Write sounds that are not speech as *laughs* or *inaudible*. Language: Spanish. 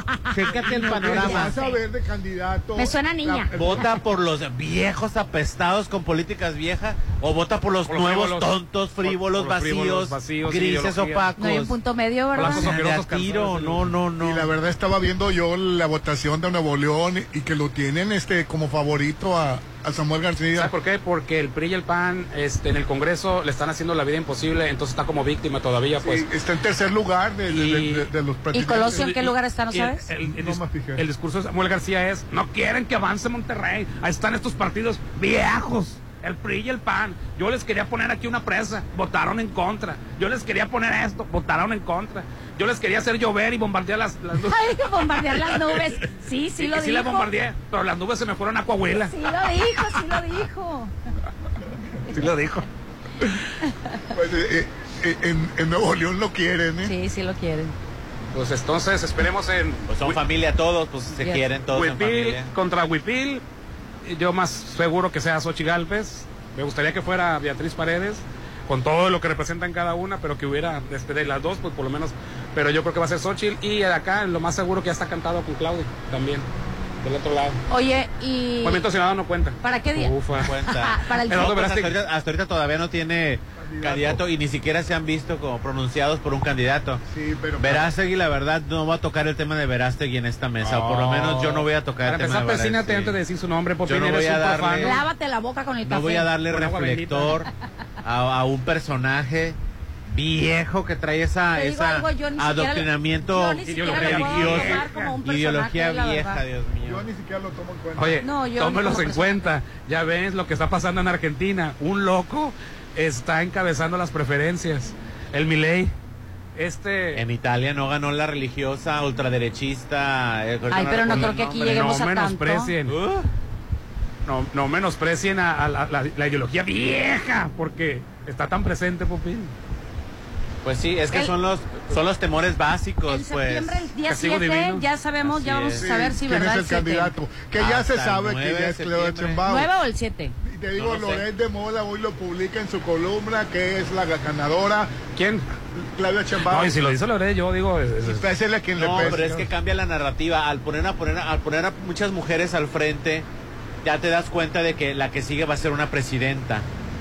chécate Ah, el panorama. Vas a ver de candidato. Me suena niña. La- ¿Vota por los viejos apestados con políticas viejas o vota por los Por los nuevos frívolos. tontos, Por- frívolos, por los vacíos, frívolos, vacíos, grises, ideologías. opacos? No hay un Pues, punto medio, ¿verdad? Brazos ojerosos, cansados, no, no, no. Y la verdad estaba viendo yo la votación de Nuevo León y que lo tienen este como favorito a, a Samuel García. ¿Sabes por qué? Porque el PRI y el PAN este, en el Congreso le están haciendo la vida imposible, entonces está como víctima todavía, pues. Sí, está en tercer lugar de, de- de- de- de los ¿Y pretendientes. Colosio en qué lugar está, no Y el- sabes? El, el No dis- me fijé. el discurso de Samuel García es, no quieren que avance Monterrey, ahí están estos partidos viejos, el PRI y el PAN, yo les quería poner aquí una presa, votaron en contra, yo les quería poner esto, votaron en contra, yo les quería hacer llover y bombardear las, las nubes. *laughs* Ay, bombardear las nubes. Sí, sí Y- y lo dijo. sí la bombardeé, pero las nubes se me fueron a Coahuila. Sí lo dijo, sí lo dijo. Sí lo dijo. Pues, eh, eh, en, en Nuevo León lo quieren, ¿eh? Sí, sí lo quieren. Pues entonces esperemos en Pues son familia todos, pues se Bien. quieren todos en Huipil familia. contra Huipil. Yo más seguro que sea Sochi Galvez. Me gustaría que fuera Beatriz Paredes, con todo lo que representan cada una, pero que hubiera este, de las dos, pues por lo menos. Pero yo creo que va a ser Sochi y acá lo más seguro que ya está cantado con Claudio también, del otro lado. Oye, y. Movimiento Ciudadano no cuenta. ¿Para qué día? Pues, Ah, Ufa. *laughs* Cuenta. Para el No, Eduardo pues Verástegui. hasta, ahorita, hasta ahorita todavía no tiene candidato. y ni siquiera se han visto como pronunciados por un candidato. Sí, pero pues- Verástegui, la verdad, no va a tocar el tema de Verástegui en esta mesa, o por lo menos yo no voy a tocar el tema Para empezar, pues, de persínate antes de Verástegui. decir su nombre, porque Yo no eres voy a un darle- profano. Lávate la boca con el café. No voy a darle Con agua reflector a, a un personaje viejo que trae esa, Te digo esa algo, yo ni siquiera- adoctrinamiento yo ni siquiera ideología lo puedo religiosa. tomar como un personaje, ideología la vieja, verdad. Dios mío. Yo ni siquiera lo tomo en cuenta. Oye, No, yo tómelos no en como cuenta. Ya ves lo que está pasando en Argentina. Un loco está encabezando las preferencias. El Milei. Este. En Italia no ganó la religiosa ultraderechista. eh, Ay, pero no recuerdo creo el que aquí nombre. lleguemos no a tanto. menosprecien. Uh, No, no menosprecien a, a la, la- la ideología vieja. Porque está tan presente, Popín. pues sí, es que El- son los son los temores básicos, En pues. septiembre, el día castigo 7, divino. ya sabemos, ya Así vamos es. a saber si ¿Quién verdad es el, el 7. calendario? Que ya Hasta se el sabe que 9 de ya es Cleo septiembre. Chembao. ¿Nueve o el 7? Y te digo, No lo sé. Loret de Mola hoy lo publica en su columna que es la ganadora ¿Quién? Claudia Chembao. No, y si lo hizo Loré, yo digo. es- es- Pésele a quien No, le pese. pero es que cambia la narrativa. Al poner, a poner, al poner a muchas mujeres al frente, ya te das cuenta de que la que sigue va a ser una presidenta.